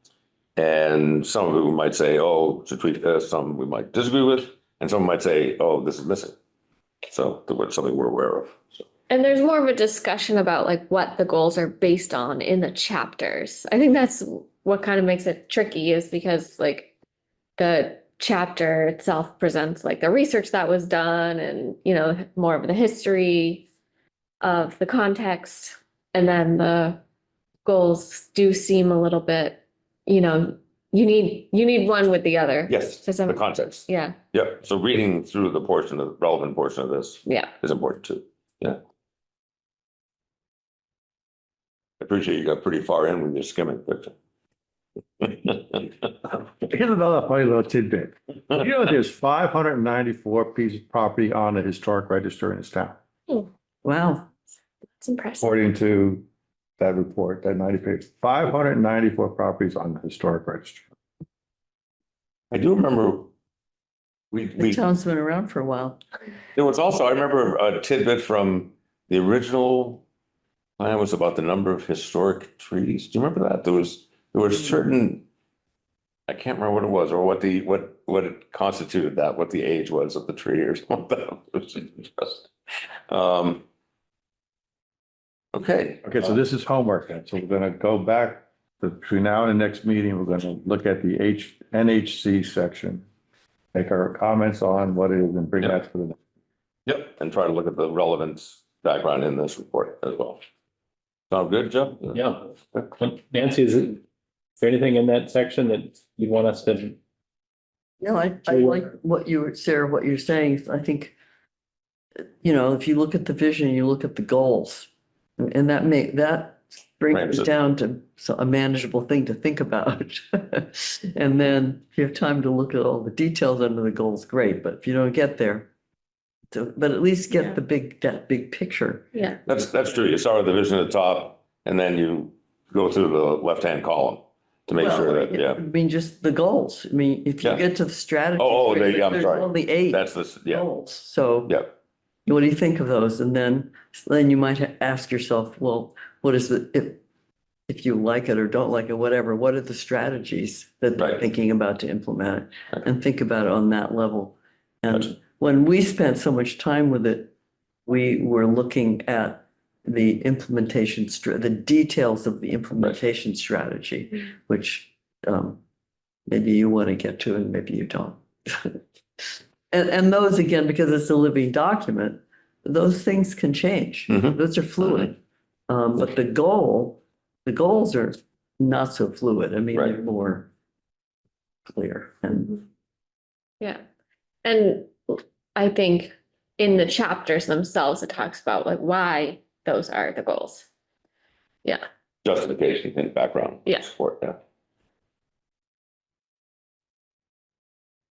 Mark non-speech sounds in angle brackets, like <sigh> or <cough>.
and some of it we might say, oh, to tweak this, some we might disagree with, and some might say, oh, this is missing. So that's something we're aware of. So, And there's more of a discussion about like what the goals are based on in the chapters. I think that's what kind of makes it tricky is because like the chapter itself presents like the research that was done and, you know, more of the history of the context. And then the goals do seem a little bit, you know, you need, you need one with the other. Yes, To some- the context. Yeah, Yeah, so reading through the portion of, relevant portion of this yeah. is important too. Yeah. I appreciate you got pretty far in with your skimming, Victor. <laughs> Here's another funny little tidbit. You <laughs> know, there's five hundred and ninety-four pieces of property on the historic register in this town, Wow, It's impressive. according to that report, that ninety page, five hundred and ninety-four properties on the historic register. I do remember we, the we town's been around for a while. There was also, I remember a tidbit from the original plan was about the number of historic trees. Do you remember that? There was, there were Mm-hmm. certain, I can't remember what it was or what the, what, what it constituted that, what the age was of the tree or <laughs> something. It was interesting. Um, Okay. Uh, Okay, so this is homework then. So we're gonna go back to- between now and the next meeting, we're gonna look at the H, NHC section. Make our comments on what it is and bring that to the, Yep, and try to look at the relevance background in this report as well. Sound good, Jeff? Yeah. Nancy, is it- is there anything in that section that you'd want us to? No, I, I Sure. like what you, were- Sarah, what you're saying. I think, you know, if you look at the vision, you look at the goals. And and that may, that brings Ramps it it. down to so- a manageable thing to think about. <laughs> And then if you have time to look at all the details under the goals, great, but if you don't get there, so, but at least Yeah. get the big, that big picture. Yeah. That's, that's true. You start with the vision at the top and then you go through the left-hand column to make sure Well, that, yeah, I mean, just the goals. I mean, if you Yeah. get to the strategy. Oh, oh, there- yeah, I'm there's sorry. Only eight. that's the, yeah, goals. So yeah. what do you think of those? And then, then you might ha- ask yourself, well, what is the, if, if you like it or don't like it, whatever, what are the strategies that they're Right. thinking about to implement it? Okay. And think about it on that level. Gotcha. And when we spent so much time with it, we were looking at the implementation, str- the details of the implementation Mhm. strategy, which um, maybe you want to get to and maybe you don't. <laughs> And, and those again, because it's a living document, those things can change. Mhm. Those are fluid. Um, but the goal, the goals are not so fluid. I mean, they're Right. more clear and Yeah. And I think in the chapters themselves, it talks about like why those are the goals. Justification in background. Yeah. Support, yeah.